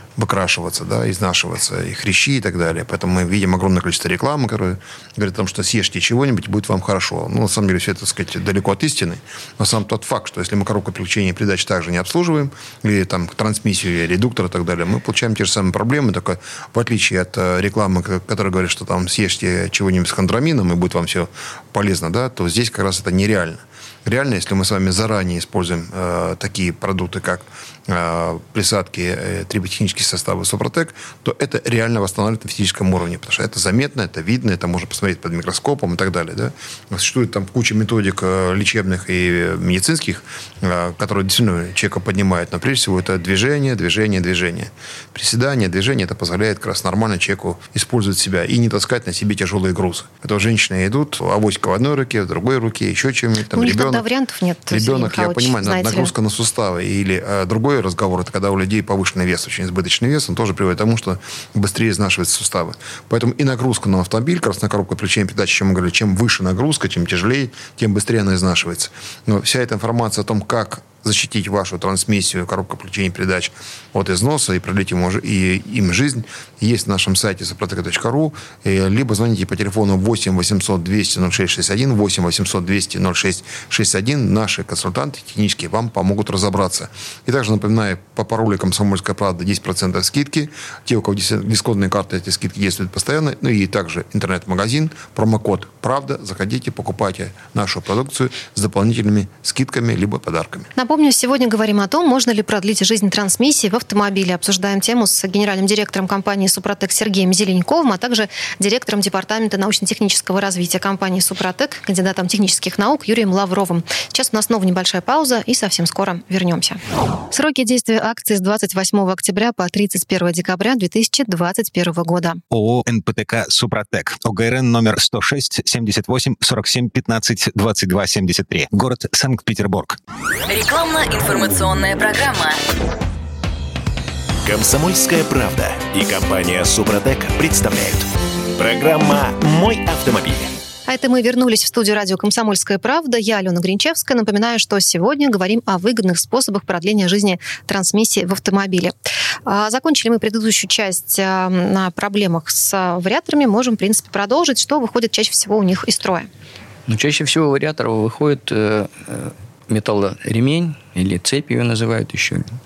выкрашиваться, да, изнашиваться, и хрящи и так далее. Поэтому мы видим огромное количество рекламы, которая говорит о том, что съешьте чего-нибудь, будет вам хорошо. Ну, на самом деле, все это, так сказать, далеко от истины. Но сам тот факт, что если мы коробку переключения передач также не обслуживаем, или там трансмиссию, или редуктор и так далее, мы получаем те же самые проблемы, только в отличие от э, рекламы, которая говорит, что там съешьте чего-нибудь с кондрамином, и будет вам все полезно, да, то здесь как раз это нереально. Реально, если мы с вами заранее используем э, такие продукты, как присадки э, триботехнические составы Супротек, то это реально восстанавливает на физическом уровне, потому что это заметно, это видно, это можно посмотреть под микроскопом и так далее. Да? Существует там куча методик э, лечебных и медицинских, э, которые действительно человека поднимают, но прежде всего это движение, движение, движение. Приседание, движение, это позволяет как раз нормально человеку использовать себя и не таскать на себе тяжелые грузы. Это женщины идут, авоська в одной руке, в другой руке, еще чем-нибудь, там, ребенок ребенок, вариантов нет. Ребенок, я понимаю, нагрузка ли? на суставы. Или э, другой разговор, это когда у людей повышенный вес, очень избыточный вес, он тоже приводит к тому, что быстрее изнашиваются суставы. Поэтому и нагрузка на автомобиль, как раз на коробку переключения передач, чем мы говорили, чем выше нагрузка, чем тяжелее, тем быстрее она изнашивается. Но вся эта информация о том, как защитить вашу трансмиссию, коробку включения передач от износа и продлить ему, и, им жизнь, есть на нашем сайте сопротека.ру, либо звоните по телефону 8 800 200 0661, 8 800 200 0661. Наши консультанты технические вам помогут разобраться. И также напоминаю, по паролю «Комсомольская правда» 10% скидки. Те, у кого дисконтные карты, эти скидки действуют постоянно. Ну и также интернет-магазин, промокод «Правда». Заходите, покупайте нашу продукцию с дополнительными скидками либо подарками. Напомню, сегодня говорим о том, можно ли продлить жизнь трансмиссии в автомобиле. Обсуждаем тему с генеральным директором компании «Супротек» Сергеем Зеленковым, а также директором департамента научно-технического развития компании «Супротек», кандидатом технических наук Юрием Лавровым. Сейчас у нас снова небольшая пауза, и совсем скоро вернемся. Сроки действия акции с 28 октября по 31 декабря 2021 года. ООО «НПТК Супротек». ОГРН номер 106 78 47 15 22 73. Город Санкт-Петербург. Рекламно-информационная программа. Комсомольская правда и компания Супротек представляют. Программа «Мой автомобиль». А это мы вернулись в студию радио «Комсомольская правда». Я Алена Гринчевская. Напоминаю, что сегодня говорим о выгодных способах продления жизни трансмиссии в автомобиле. А закончили мы предыдущую часть а, на проблемах с вариаторами. Можем, в принципе, продолжить. Что выходит чаще всего у них из строя? Ну, чаще всего вариаторов выходит э, э, металлоремень, или цепь ее называют еще,